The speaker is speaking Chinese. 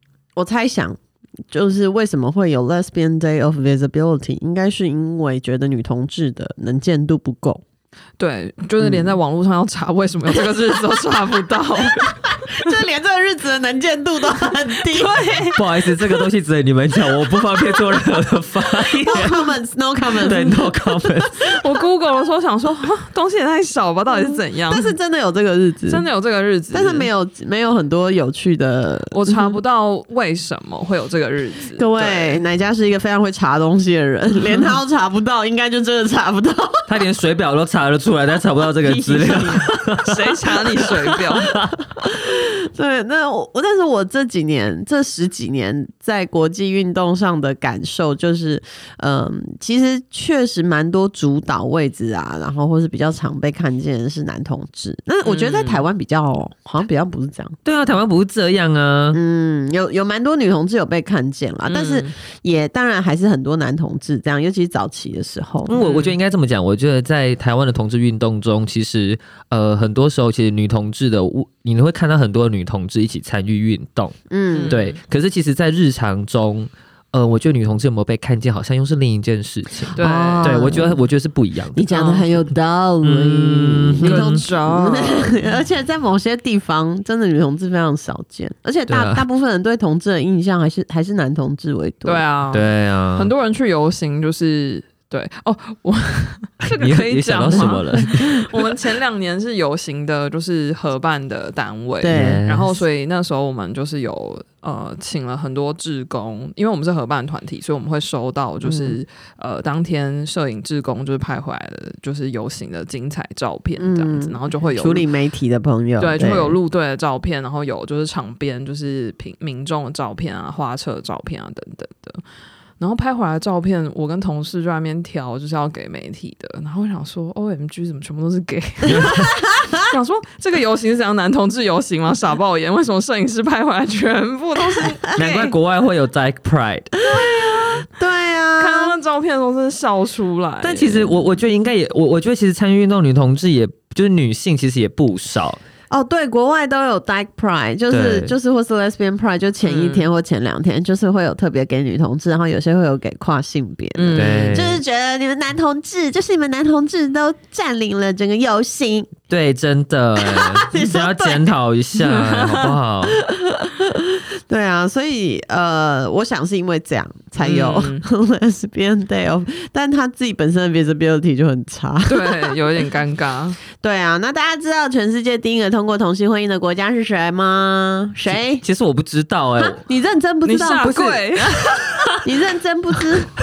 我猜想就是为什么会有 Lesbian Day of Visibility，应该是因为觉得女同志的能见度不够。 对，就是嗯连在网络上要查为什么有这个日子都查不到。 就连这个日子的能见度都很低。不好意思，这个东西只能你们讲，我不方便做任何的发 No 言。 comments, no comments。对，no comment。我 Google 的时候想说，哈东西也太少吧，到底是怎样？但是真的有这个日子，真的，的有这个日子，但是没有没有很多有趣的。我查不到为什么会有这个日 子。各对，位，奶家是一个非常会查东西的 人，连他都查不到，应该就真的查不到。他连水表都查得出来，但查不到这个资料。谁查你水表？ 对，那我但是我这几年这十几年在国际运动上的感受就是，嗯，其实确实蛮多主导位置啊，然后或是比较常被看见的是男同志。那我嗯觉得在台湾比较、好像比较不是这样， 对啊，台湾不是这样啊。嗯，有有蛮多女同志有被看见啦，但是嗯也当然还是很多男同志这样，尤其是早期的时候，嗯，我我觉得应该这么讲，我觉得在台湾的同志运动中，其实呃，很多时候其实女同志的，你会看到很多女同志一起参与运动，嗯对。可是其实，在日常中，呃，我觉得女同志有没有被看见，好像又是另一件事情。对哦对，啊我觉得我觉得是不一样的你。讲的很有道理，嗯女同更志，糟而且在某些地方，真的女同志非常少见，而且大、对啊大部分人对同志的印象还是还是男同志为多。对，啊，对啊，很多人去游行就是对 哦，我这 个你可以你想讲到吗什么了？我们前两年是游行的，就是合办的单位， 对 Yes 然后所以那时候我们就是有呃请了很多志工，因为我们是合办团体，所以我们会收到就是、嗯呃当天摄影志工就是拍回来的，就是游行的精彩照片这样子，嗯然后就会有处理媒体的朋友，对，啊就会有路队的照片，然后有就是场边就是平民众的照片啊、花车的照片啊等等的。然后拍回来的照片，我跟同事就在那边挑，就是要给媒体的。然后我想说，O M G，怎么全部都是 给？想说这个游行是怎样男同志游行吗？傻爆眼！为什么摄影师拍回来全部都是 gay？难怪国外会有 Zack Pride。对啊，看到那照片都是笑出来耶。 但其实我我觉得应该也我我觉得其实参与运动女同志也就是女性其实也不少，哦，对，国外都有 Dyke Pride，就是对就是或是 Lesbian Pride，就前嗯一天或前两天，就是会有特别给女同志，然后有些会有给跨性别的。嗯对就是觉得你们男同志，就是你们男同志都占领了整个游行，对，真 的，你你说要对检讨一下好不 好？对啊，所以呃，我想是因为这样才有、嗯 Lesbian Day of，但他自己本身的 visibility 就很差。对有一点尴尬，对啊，那大家知道全世界第一个通过同性婚姻的国家是谁吗？谁？其实我不知道哎、啊你认真不你知道？下不是 跪，你认真不 知，